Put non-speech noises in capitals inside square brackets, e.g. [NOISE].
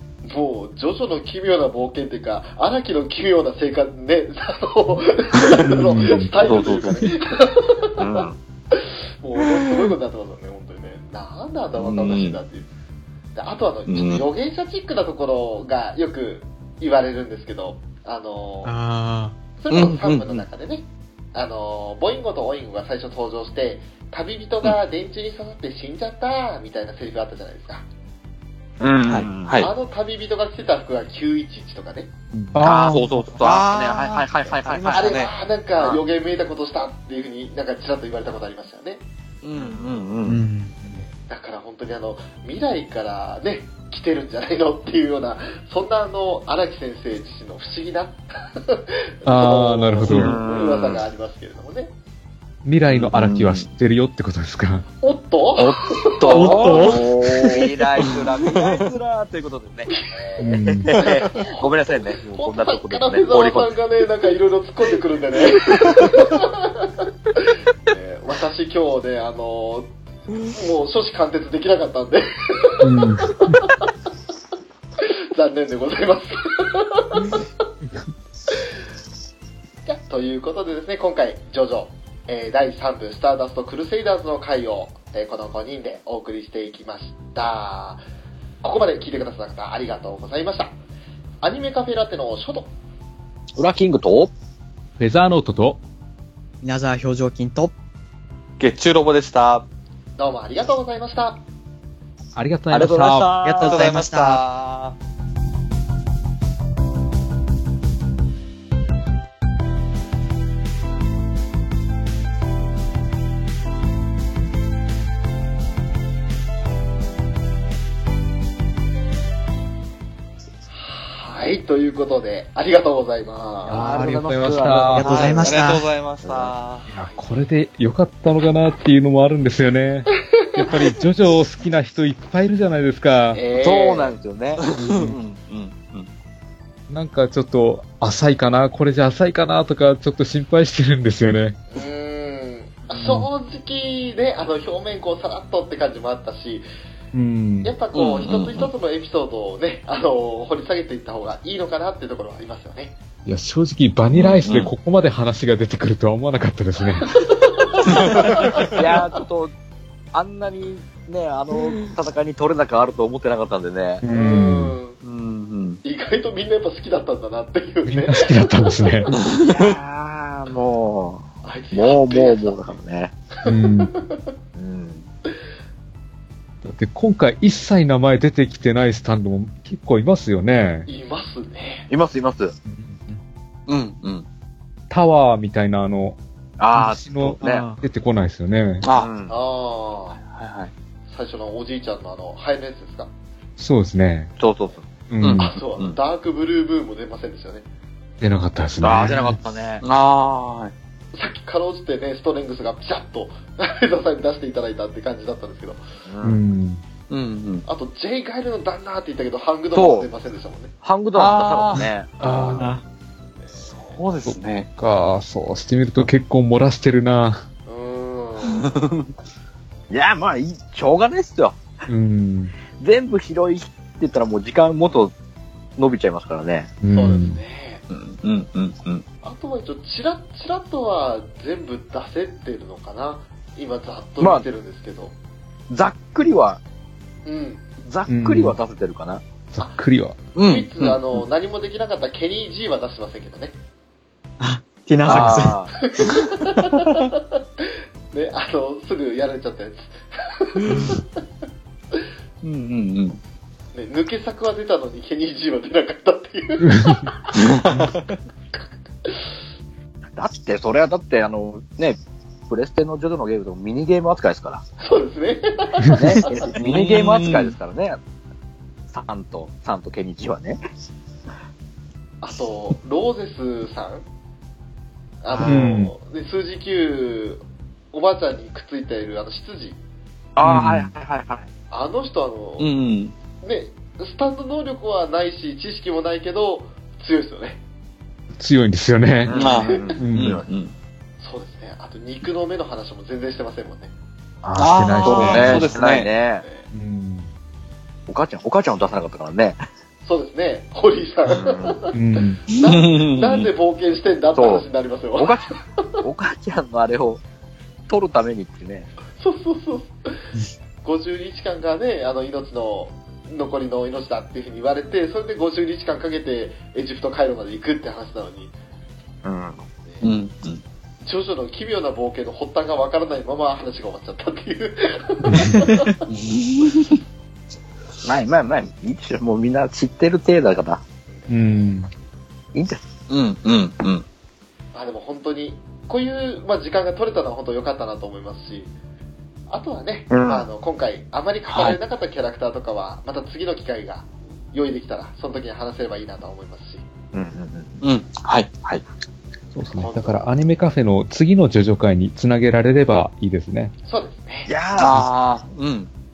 もう、ジョジョの奇妙な冒険っていうか、荒木の奇妙な生活ね、 [LAUGHS] あの、あのスタイルというかね、うん。もう、すごいことになってますよね、本当にね。なんだあんな若々しいんだっていう。であとあの、ちょっと予言者チックなところがよく言われるんですけど、あの、あそれこそ3部の中でね、あの、ボインゴとオインゴが最初登場して、旅人が電柱に刺さって死んじゃった、みたいなセリフあったじゃないですか。うんはい。い。はい。あの旅人が着てた服が911とかね。ああ、ーそうそうそう。あーね、はいはいはいはいあはれい。ねはなんか予言めいたことしたっていうふうになんかちらっと言われたことありましたよね。うんうんあ。う。うんん。だから本当にあの、未来からね、来てるんじゃないのっていうような、そんなあの、荒木先生自身の不思議な、あーなるほどうん [LAUGHS] 噂がありますけれどもね。未来の荒木は知ってるよってことですか。おっとおっとお未来すら、未来すら、ということでね。うん [LAUGHS] ごめんなさいね。もうこ本んなと当こかでらすフね。ェザ放りー込さんでんがね、なんかいろいろ突っ込んでく [LAUGHS] るんでね。ね私今日ね、あの、もう書士貫徹できなかったんで、 [LAUGHS] うん [LAUGHS] 残念でございます。じゃあ [LAUGHS] ということでですね、今回、ジョジョ、えー第3部、スターダストクルセイダーズの回を、えーこの5人でお送りしていきました。ここまで聞いてくださった方、ありがとうございました。アニメカフェラテの書と、ウラキングと、フェザーノートと、稲沢表情筋と、月中ロボでした。どうもありがとうございました。ありがとうあござりいまがとうございまし。したた。ありがとうございました。はい、ということで、ありがとうございまあーありがとうございましたありがとうございましありがたとう。ございました。いやこれで良かったのかなっていうのもあるんですよ [LAUGHS] ね。やっぱりジョジョを好きな人いっぱいいるじゃないですかす。。えーそうなんですよね。うん、うん、うん。なんかちょっと浅いかな、これじゃ浅いかなとかちょっと心配してるんですよね。うーん。正直ね、あの、表面こう、さらっとって感じもあったし、うんやっぱこう、うんうん一つ一つのエピソードをね、あの、掘り下げていった方がいいのかなっていうところはありますよね。いや、正直バニラアイスでここまで話が出てくるとは思わなかったですね。いやー、ちょっと、あんなにね、あの戦いに取れ高あると思ってなかったんでね。う。うんん。うん意外とみんなやっぱ好きだったんだなっていうみんねな。好きだったんですね。うん。いやー、もあいつう、もうもうもううだ。からね。うん。だうん。って今回一切名前出てきてないスタンドも結構いますよね。いますね。いますいます。うん、うん。タワーみたいなあの、ああ、私のねあ出てこないですよね。うあ、んああ、はいはい。最初のおじいちゃんのあの、ハエのやつですか。そうですね。そうそうそう。うん。うんあ、そう、うんダークブルーブーも出ませんでしたよね。出なかったですね。ああ、じゃなかったね。あさっきかろうじてね、ストレングスがピシャッと、 [LAUGHS] エザさんに出していただいたって感じだったんですけど、う。うんん。ーうん、うん。あと、ジェイ・ガイルの旦那って言ったけど、ハングドアも出ませんでしたもんね。ハングドア出さなかったね。ああそうですね。あ、か、そうしてみると結構漏らしてるな。うーん。いや、まあいい、しょうがないっすよ。うん。全部拾いって言ったらもう時間もっと伸びちゃいますからね。うんそうですね。ううん、うん、うん、うん。あとは一応、チラッチラッとは全部出せてるのかな今、ざっとまあ見てるんですけど。ざっくりは、うん。ざっくりは出せてるかな。ざっくりは。 [LAUGHS] う唯ん一、あの、何もできなかったケニー G は出してませんけどね。ティナサックあーね、あの、すぐやられちゃったやつ。うん、うん、うん。ね、抜け作は出たのにケニー G は出なかったっていう。 [LAUGHS] だって、それはだって、あの、ね、プレステのジョジョのゲームでもミニゲーム扱いです [LAUGHS] かそうですね。ら。ね、ミニゲーム扱いですからね。サンと、サンとケニチはね。あと、ローゼスさんあうの、ね数字9、おばあちゃんにくっついているあの、執事。ああ、うんはいはいはいはい。あの人、あの、うん、うん。ね、スタンド能力はないし、知識もないけど、強いですよね。強いんですよね。まあうんう。うんん、そうですね。あと、肉の目の話も全然してませんもんね。あーしてねないそうででね。すすしてないね。えうんお母ちゃん、お母ちゃんを出さなかったからね。ーそうですね。ホリーさん。うん。うん。なんで冒険してんだって話になりますおよ。母ちゃん、お母ちゃんのあれを取るためにってね。そうそうそう。50日間 [LAUGHS] がね、あの、命の、残りの命だっていうふうに言われて、それで50日間かけてエジプトカイロまで行くって話なのに、うん。うん、うん。ジョジョの奇妙な冒険の発端がわからないまま話が終わっちゃったっていう。 [LAUGHS] まあまあまあ、いいでしょ。もうみんな知ってる程度だから。うん。いいんじゃないうん、うん、うん。あでも本当に、こういう、まあ、時間が取れたのは本当良かったなと思いますし、あとはね、うんまあ、あの今回、あまり書かれなかったキャラクターとかは、また次の機会が用意できたら、その時に話せればいいなとは思いますし、うんうんうん、はい、はい。そうですね。だからアニメカフェの次のジョジョ会につなげられればいいですね。そうですうん。ねい。やー、ああ、うん。